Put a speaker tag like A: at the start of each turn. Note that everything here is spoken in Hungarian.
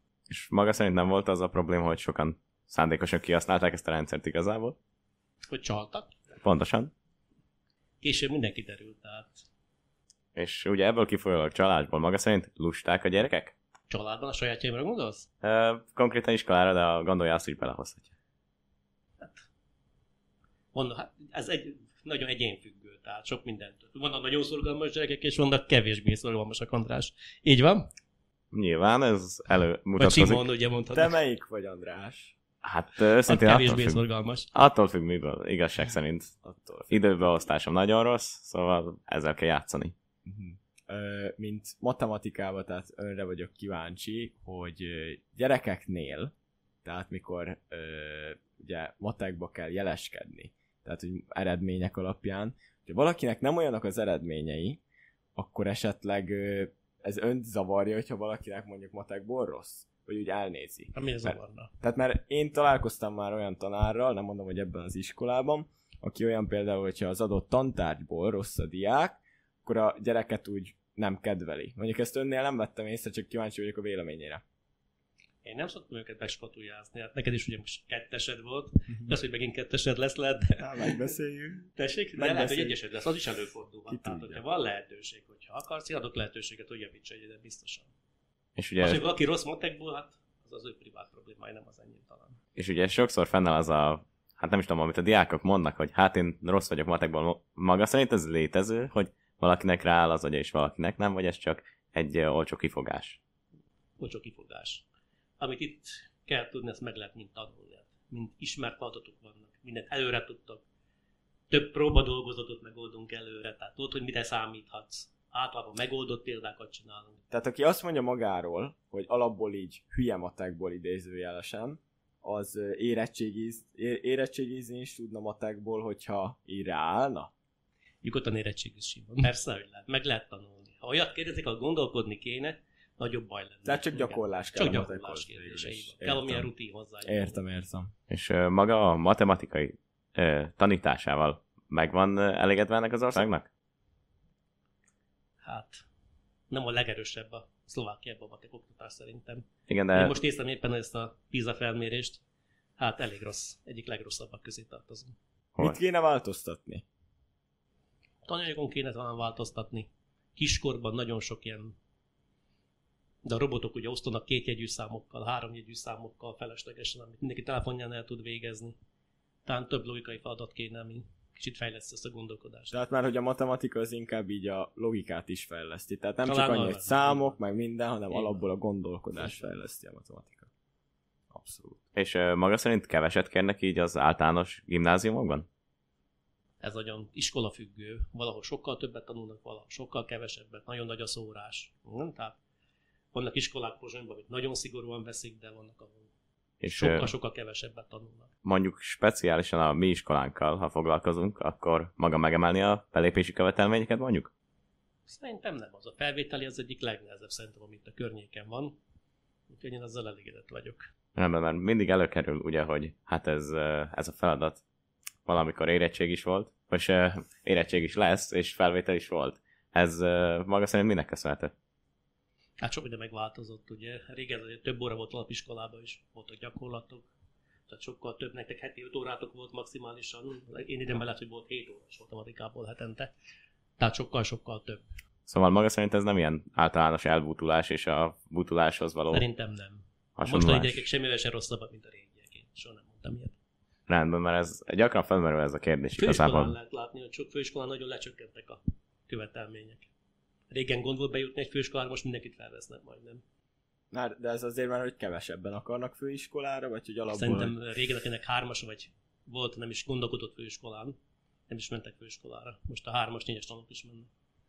A: És maga szerint nem volt az a probléma, hogy sokan szándékosan kihasználták ezt a rendszert igazából?
B: hogy csaltak.
A: Pontosan.
B: Később mindenki derült, tehát
A: És ugye ebből kifolyólag csalásból maga szerint lusták a gyerekek?
B: családban a sajátjaimra gondolsz?
A: Ö, konkrétan iskolára, de a gondolja azt, hogy belehozhatja.
B: Mondom, hát ez egy nagyon egyénfüggő, tehát sok mindent. Vannak nagyon szorgalmas gyerekek, és vannak kevésbé szorgalmasak, András. Így van?
A: Nyilván ez
B: Vagy
A: előmutatkozik.
B: Simon, ugye mondtad.
C: Te melyik vagy, András?
A: Hát ö,
B: a
A: őszintén attól
B: kevésbé
A: függ,
B: szorgalmas.
A: attól függ, miből, igazság szerint.
C: Attól.
A: Időbeosztásom nagyon rossz, szóval ezzel kell játszani.
C: Mhm. Ö, mint matematikába, tehát önre vagyok kíváncsi, hogy ö, gyerekeknél, tehát mikor ö, ugye matekba kell jeleskedni, tehát hogy eredmények alapján, hogyha valakinek nem olyanok az eredményei, akkor esetleg ö, ez önt zavarja, hogyha valakinek mondjuk matekból rossz, vagy úgy elnézi.
B: Hát mi ez zavarna?
C: Tehát mert én találkoztam már olyan tanárral, nem mondom, hogy ebben az iskolában, aki olyan például, hogyha az adott tantárgyból rossz a diák, akkor a gyereket úgy nem kedveli. Mondjuk ezt önnél nem vettem észre, csak kíváncsi vagyok a véleményére.
B: Én nem szoktam őket bespatujázni, hát neked is ugye most kettesed volt, de az, hogy megint kettesed lesz, lehet, de
C: Hát megbeszéljük.
B: tessék, de lehet, hogy
C: Megbeszéljük.
B: egyesed lesz, az is
C: Ki
B: előfordulhat. Tehát,
C: tudja.
B: hogyha van lehetőség, hogyha akarsz, én adok lehetőséget, hogy javíts egyet, biztosan.
A: És
B: Az,
A: ugye,
B: hogy valaki rossz matekból, hát az az ő privát problémája, nem az enyém talán.
A: és ugye sokszor fennáll az a, hát nem is tudom, amit a diákok mondnak, hogy hát én rossz vagyok matekból Ma- maga szerint ez létező, hogy valakinek rááll az agya, és valakinek nem, vagy ez csak egy ö, olcsó kifogás.
B: Olcsó kifogás. Amit itt kell tudni, ezt meg lehet mind tanulni. hát Mind ismert adatok vannak, mindent előre tudtak. Több próba dolgozatot megoldunk előre, tehát tudod, hogy mire számíthatsz. Általában megoldott példákat csinálunk.
C: Tehát aki azt mondja magáról, hogy alapból így hülye matekból idézőjelesen, az ö, érettségiz, é- érettségizni is tudna matekból, hogyha így ráállna.
B: Nyugodtan érettség is simon. Persze, hogy lehet. Meg lehet tanulni. Ha olyat kérdezik, ha gondolkodni kéne, nagyobb baj lenne.
C: Tehát csak
B: Igen.
C: gyakorlás kell.
B: Csak
C: a matekhoz
B: gyakorlás
C: végül is.
B: kérdései. van. Kell
C: Értem.
B: valamilyen rutin hozzá.
C: Értem, értem.
A: És ö, maga a matematikai ö, tanításával megvan ö, elégedve ennek az országnak?
B: Hát nem a legerősebb a Szlovákiában a matek oktatás szerintem.
A: Igen, de
B: Én most néztem éppen ezt a PISA felmérést. Hát elég rossz. Egyik legrosszabbak közé tartozunk.
A: hol?
C: Mit kéne változtatni?
B: Tananyagon kéne talán változtatni. Kiskorban nagyon sok ilyen de a robotok ugye osztanak kétjegyű számokkal, háromjegyű számokkal feleslegesen, amit mindenki telefonján el tud végezni. Talán több logikai feladat kéne, ami kicsit fejleszt ezt a gondolkodást.
C: Tehát hát már, hogy a matematika az inkább így a logikát is fejleszti. Tehát nem
B: Talán
C: csak annyi,
B: arra.
C: hogy számok, meg minden, hanem
B: Így van.
C: alapból a gondolkodás fejleszti a matematika. Abszolút.
A: És ö, maga szerint keveset kérnek így az általános gimnáziumokban?
B: ez nagyon iskolafüggő, valahol sokkal többet tanulnak, valahol sokkal kevesebbet, nagyon nagy a szórás. Nem? Tehát vannak iskolák Pozsonyban, amit nagyon szigorúan veszik, de vannak, ahol
A: És ö,
B: sokkal-sokkal kevesebbet tanulnak.
A: mondjuk speciálisan a mi iskolánkkal, ha foglalkozunk, akkor maga megemelni a belépési követelményeket mondjuk?
B: Szerintem nem az. A felvételi az egyik legnehezebb szerintem, amit a környéken van. Úgyhogy én ezzel elégedett vagyok.
A: Nem, mert mert mindig előkerül ugye, hogy hát ez, ö, ez a feladat valamikor érettség is volt, vagy ö, érettség is lesz, és felvétel is volt. Ez ö, maga szerint minek köszönhető?
B: Hát sok minden megváltozott, ugye. Régen azért több óra volt alapiskolában is, voltak gyakorlatok, tehát sokkal több, nektek heti 5 órátok volt maximálisan. Én ide mellett, hogy volt 7 órás matematikából hetente. Tehát sokkal-sokkal több.
A: Szóval maga szerint ez nem ilyen általános elbútulás és a bútuláshoz való
B: Szerintem nem. A mostani
A: hasonlás.
B: gyerekek semmivel sem rosszabbak, mint a régiek. Én soha nem mondtam ilyet.
A: Rendben, mert ez gyakran felmerül ez a kérdés
B: Főiskolán
A: igazából.
B: lehet látni, hogy sok főiskolán nagyon lecsökkentek a követelmények. Régen gond volt bejutni egy főiskolára, most mindenkit felvesznek majdnem.
C: Na, de ez azért már, hogy kevesebben akarnak főiskolára, vagy hogy alapból...
B: Szerintem régen akinek hármas vagy volt, nem is gondolkodott főiskolán, nem is mentek főiskolára. Most a hármas, négyes tanok is mennek.